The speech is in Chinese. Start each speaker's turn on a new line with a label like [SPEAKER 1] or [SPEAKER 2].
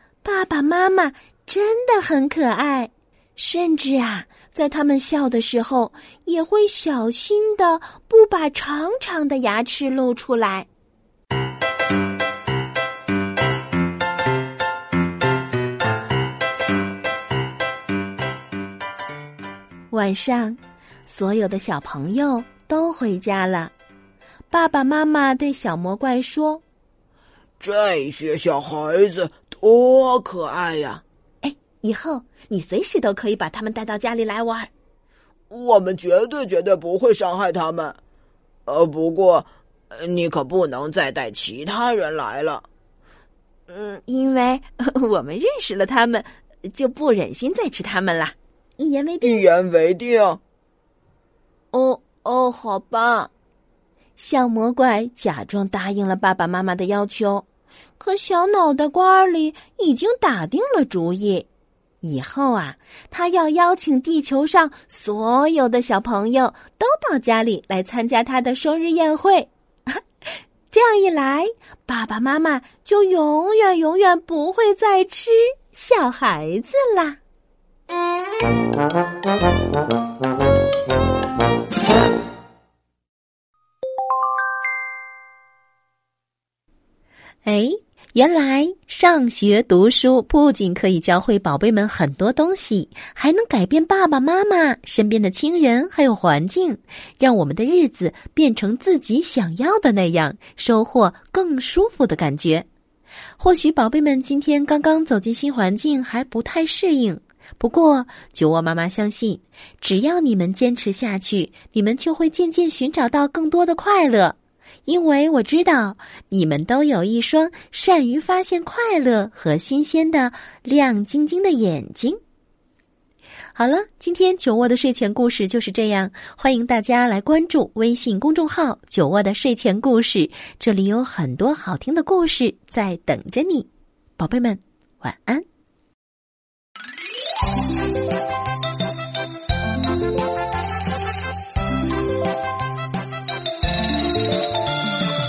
[SPEAKER 1] 爸爸妈妈真的很可爱，甚至啊。在他们笑的时候，也会小心的不把长长的牙齿露出来。晚上，所有的小朋友都回家了。爸爸妈妈对小魔怪说：“
[SPEAKER 2] 这些小孩子多可爱呀！
[SPEAKER 1] 哎，以后你随时都可以把他们带到家里来玩。
[SPEAKER 2] 我们绝对绝对不会伤害他们。呃，不过你可不能再带其他人来了。
[SPEAKER 1] 嗯，因为我们认识了他们，就不忍心再吃他们了。一言为定。
[SPEAKER 2] 一言为定。
[SPEAKER 3] 哦哦，好吧。”
[SPEAKER 1] 小魔怪假装答应了爸爸妈妈的要求，可小脑袋瓜里已经打定了主意：以后啊，他要邀请地球上所有的小朋友都到家里来参加他的生日宴会。这样一来，爸爸妈妈就永远永远不会再吃小孩子啦。哎，原来上学读书不仅可以教会宝贝们很多东西，还能改变爸爸妈妈、身边的亲人还有环境，让我们的日子变成自己想要的那样，收获更舒服的感觉。或许宝贝们今天刚刚走进新环境，还不太适应。不过，酒窝妈妈相信，只要你们坚持下去，你们就会渐渐寻找到更多的快乐。因为我知道，你们都有一双善于发现快乐和新鲜的亮晶晶的眼睛。好了，今天酒窝的睡前故事就是这样。欢迎大家来关注微信公众号酒窝的睡前故事，这里有很多好听的故事在等着你。宝贝们，晚安！